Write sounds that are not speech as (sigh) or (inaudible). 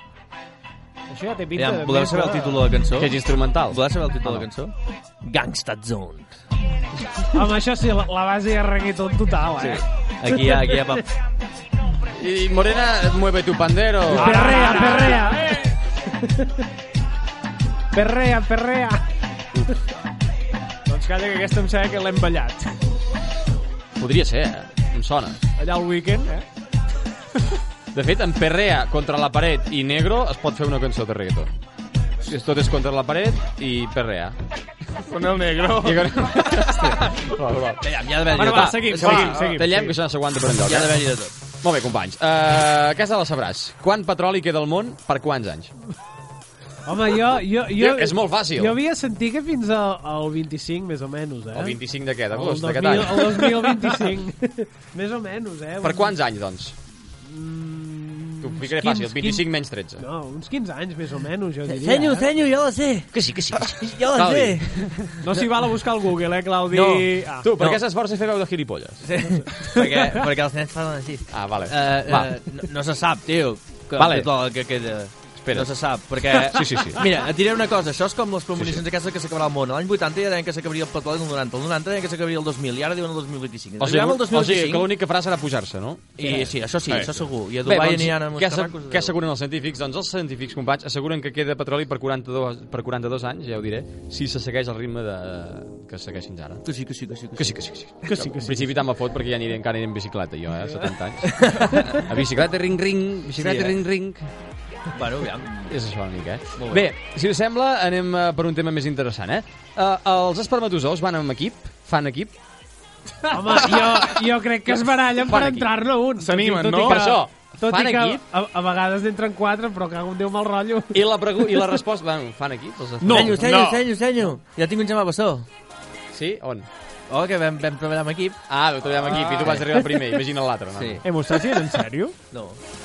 Això ja té pinta Ja, de voleu més saber el de- títol de la cançó? Que és instrumental. Voleu saber el títol de la cançó? Gangsta Zone. Home, això sí, la, la base ja és reggaeton total, eh? Aquí ja, aquí ja va... I Morena, mueve tu pandero. Ah. Perrea, Ah. perrea. Perrea, perrea. Doncs calla, que aquesta em sembla que l'hem ballat. Podria ser, eh? Em sona. Allà al weekend, eh? De fet, en Perrea contra la paret i negro es pot fer una cançó de reggaeton. Si és tot és contra la paret i Perrea. Con el negro. I... Hòstia. Ja, hi ha d'haver-hi Bueno, de va, tot. seguim, Va, seguim, seguim. Ah, Tallem, que això no s'aguanta per enlloc. Hi ha Eh? d'haver-hi de tot. Molt bé, companys. Uh, aquesta la sabràs. Quant petroli queda al món per quants anys? Home, jo... jo, jo És molt fàcil. Jo havia sentit que fins al, al 25, més o menys, eh? El 25 de què? El D'agost? D'aquest 2000, any? el (laughs) 2025. més o menys, eh? Per quants anys, doncs? T'ho ficaré fàcil. 15, 25 menys 13. No, uns 15 anys, més o menys, jo diria. Senyo, eh? senyo, jo la sé. Que sí, que sí. Que sí. Jo la Calvi. sé. No s'hi val a buscar al Google, eh, Claudi? No. Ah. Tu, per No. què s'esforça a fer veu de gilipolles? perquè, perquè els nens fan així. Ah, vale. Eh, Va. eh, no, no se sap, tio, que, Vale. tot el que queda. Espera. No se sap, perquè... Sí, sí, sí. Mira, et diré una cosa, això és com les premonicions sí, sí. aquesta que s'acabarà el món. L'any 80 ja deien que s'acabaria el petroli el 90, el 90 deien que s'acabaria el 2000, i ara diuen el 2025. O sigui, Arribem al o sigui que 2025, l'únic que farà serà pujar-se, no? i sí, això sí, Eh. això segur. I a Bé, Dubai doncs, aniran amb uns què, assa- carracos de què Déu. asseguren els científics? Doncs els científics, companys, asseguren que queda petroli per 42, per 42 anys, ja ho diré, si se segueix el ritme de... que se segueix fins ara. Que sí, que sí, que sí. Que sí, que sí, que sí. Que sí, que En sí. principi tant me fot perquè ja aniré encara aniré en bicicleta, jo, eh, 70 anys. (laughs) A bicicleta, ring, ring, bicicleta, Sí, eh? ring, ring. Bueno, aviam. És això una mica, eh? Molt Bé. bé. bé, si us sembla, Eh, anem eh, per un tema més interessant, eh? Uh, els espermatozous van en equip, fan equip, Home, jo, jo crec que es barallen per Fan equip. entrar-ne un. S'animen, Tot i no? que- Per això, Tot fan i que equip. a, a vegades n'entren quatre, però cago en Déu mal rotllo. I la, pregu- i la resposta... Bueno, fan aquí? Els No, senyo, senyo, senyo, senyo. Ja tinc un germà bastó. Sí? On? Oh, que vam, vam treballar amb equip. Ah, vam treballar amb equip i tu vas arribar primer, imagina l'altre, no? (laughs) Sí. Eh, Mustafi, és en sèrio? No.